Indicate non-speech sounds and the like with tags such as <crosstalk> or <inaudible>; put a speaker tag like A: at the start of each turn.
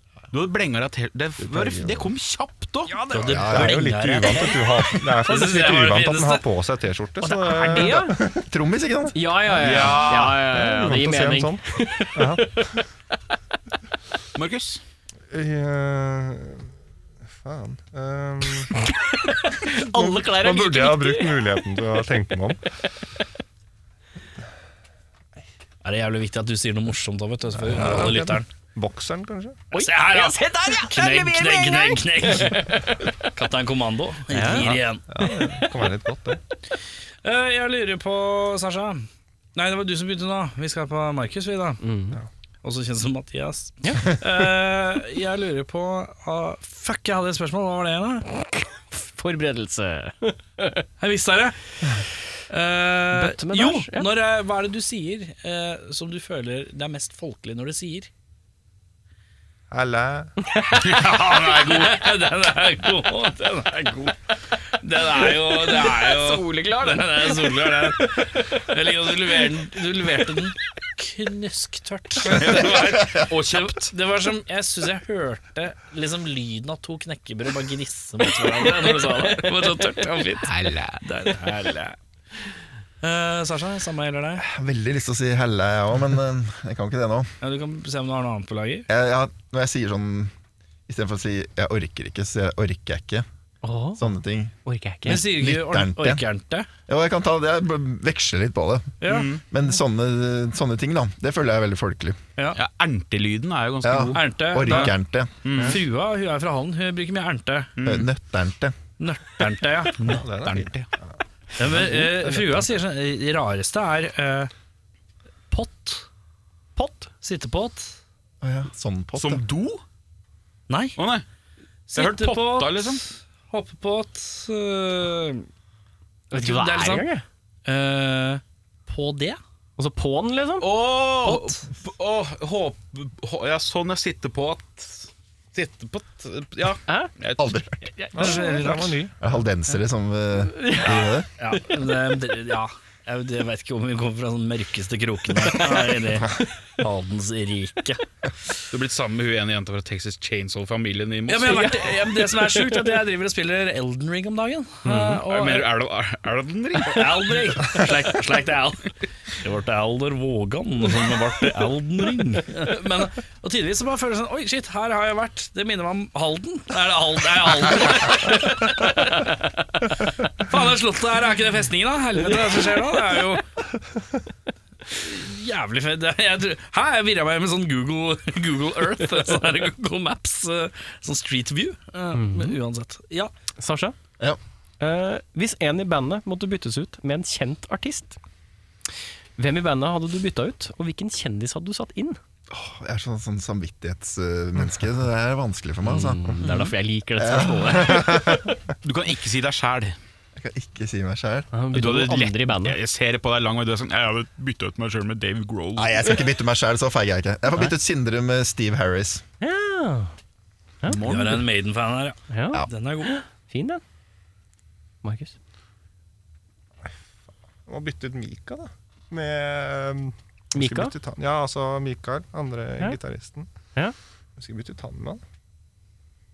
A: Du hadde blenga deg til det, var, det kom kjapt òg!
B: Ja, det
C: Det er jo litt
B: blenger,
C: uvant at du har
D: <laughs>
C: Det er
B: Jeg synes
C: faktisk
B: det var
C: litt
B: det
C: uvant at den
B: fineste.
C: har på seg T-skjorte.
D: Å,
C: Så
D: det er
C: <laughs>
D: det, ja?
E: Trommis, ikke sant?
D: Ja, ja, ja. ja, ja, ja, ja. Det gir
C: uvant å se en
D: mening.
C: sånn.
A: Markus,
C: Eh,
D: <laughs>
C: faen um,
D: Alle klær
C: Da
D: er
C: burde
D: like
C: jeg ha brukt muligheten til å tenke meg om.
B: Er det jævlig viktig at du sier noe morsomt òg, vet du. For å underholde lytteren.
C: Bokseren, kanskje?
D: Oi,
B: Se her, ja!
D: ja, se der, ja! Der
B: Knegg,
D: leverer vi
B: knegg,
D: en gang.
B: knegg, knegg.
D: <laughs>
B: Kaptein Kommando. Jeg Gir igjen.
C: Kan være litt godt, det.
B: Eh, jeg lurer på, Sasha Nei, det var du som begynte nå. Vi skal på Markus, vi, da.
D: Mm.
B: Også kjent som Mathias. <laughs> Eh, jeg lurer på ah, Fuck, jeg hadde et spørsmål. Hva var det igjen, da?
D: Forberedelse.
B: Jeg visste det! Eh,
D: Bøtte med
B: jo,
D: bæsj, ja.
B: når, eh, hva er det du sier eh, som du føler det er mest folkelig når du sier?
C: Eller
B: <laughs> den er god, den er god. Den er jo, det er jo
D: Soleklar,
B: <laughs> Den er solklar, den. Jeg liker at du leverer den- du leverte den <laughs> knusktørt. Og kjapt. Det var som, Jeg syns jeg hørte liksom lyden av to knekkebrød bare gnisse mot hverandre når du sa <laughs> det. Det var sånn. så tørt og fint. Der, herlig. Eh, Sasha, samme gjelder deg.
E: Jeg har veldig lyst til å si helle, jeg òg, men eh, jeg kan ikke det nå.
B: Ja, du kan se om du har noe annet på lager.
E: Jeg, jeg, har- når jeg sier sånn Istedenfor å si 'jeg orker ikke', så sier jeg 'orker jeg ikke'.
D: Åh,
E: Sånne ting.
D: orker jeg
B: Men
D: ikke.
B: sier ikke
E: Lytteren til.
B: orker det?
E: Jo, jeg kan ta det, jeg b- veksler litt på det.
B: Ja.
E: Men sånne, sånne ting, da. Det føler jeg er veldig folkelig.
A: Ja, Erntelyden er jo ganske
E: Ja.
A: god.
B: Ernte. da-
E: Orkernte.
B: Frua hun er fra Hallen, hun bruker mye ernte.
E: eh, Nøtternte.
B: Nørternte, ja.
C: det er fint.
B: ja men, eh, frua sier sånn eh, Det rareste er eh, pott. Pott? Sittepott?
E: Å ja. Sånn pott,
A: Som
E: ja.
A: do?
B: Nei.
A: Å nei. Jeg har hørt potta, liksom.
B: Hoppepott eh,
D: Vet ikke hva det er
B: sånn.
D: engang, jeg.
B: eh, På det?
D: Og så på'n, liksom.
A: Åh, p- åh, håp, hå, ja, sånn jeg sitter på at Sitter på at Ja.
D: Hæ?
A: Jeg-
E: Aldri vært.
C: Ja, den var ny.
E: Er det haldensere som eh, driver med det?
B: Ja. <laughs> men Det, det- ja. Jeg, jeg vet ikke om vi kommer fra den mørkeste kroken her i det adelsriket.
A: Du er blitt sammen med hun ene jenta fra Texas Chainsaw-familien i
B: Ja,
A: Moss.
B: men jeg har vært, ja, men det som er sjukt, er at jeg driver og spiller Elden Ring om dagen. eh,
A: Er det
B: og
A: mer Erl- Er- Erlenring?
B: Aldring! Slik, slik det er. Det ble Alder Vågan som ble Eldenring. Men og tidligvis så bare føler jeg sånn Oi, shit, her har jeg vært. Det minner meg om Halden. Er det Halden? Er jeg Halden? Faen, det slottet her, er ikke det festningen, da? Helvete, hva er det som skjer nå? Det er jo Jævlig fett. Det- Jeg, tror- hæ, jeg virra meg med sånn Google, Google Earth, sånn her Google Maps, eh, sånn Street View. Eh, Men uansett. Ja.
D: Sasha.
E: Ja.
D: Eh, hvis en i bandet måtte byttes ut med en kjent artist, hvem i bandet hadde du bytta ut, og hvilken kjendis hadde du satt inn?
E: Åh, Jeg er sånn, sånn samvittighetsmenneske, så det er vanskelig for meg. Altså.
D: Det er derfor jeg liker dette spørsmålet. <laughs>
A: Du kan ikke si deg sjæl.
E: Jeg kan ikke si meg sjæl.
D: Bytte ut noen andre i bandet.
A: Jeg ser det på deg lang vei. Du er sånn Jeg hadde bytta ut meg sjøl med Dave Grohl.
E: Nei, jeg skal ikke bytte meg sjæl, så feig er jeg ikke. Jeg får bytte ut Sindre med Steve Harris.
D: Ja,
B: Du er en Maiden-fan her, ja.
D: ja,
B: Den er god.
D: Fin den. Markus.
C: Må bytte ut Mika, da. Med um, jeg
D: Mika?
C: skulle bytte ut han- Ja, altså Mikael, andre
D: Ja.
C: gitaristen.
D: Ja.
C: Jeg skulle bytte ut han med han.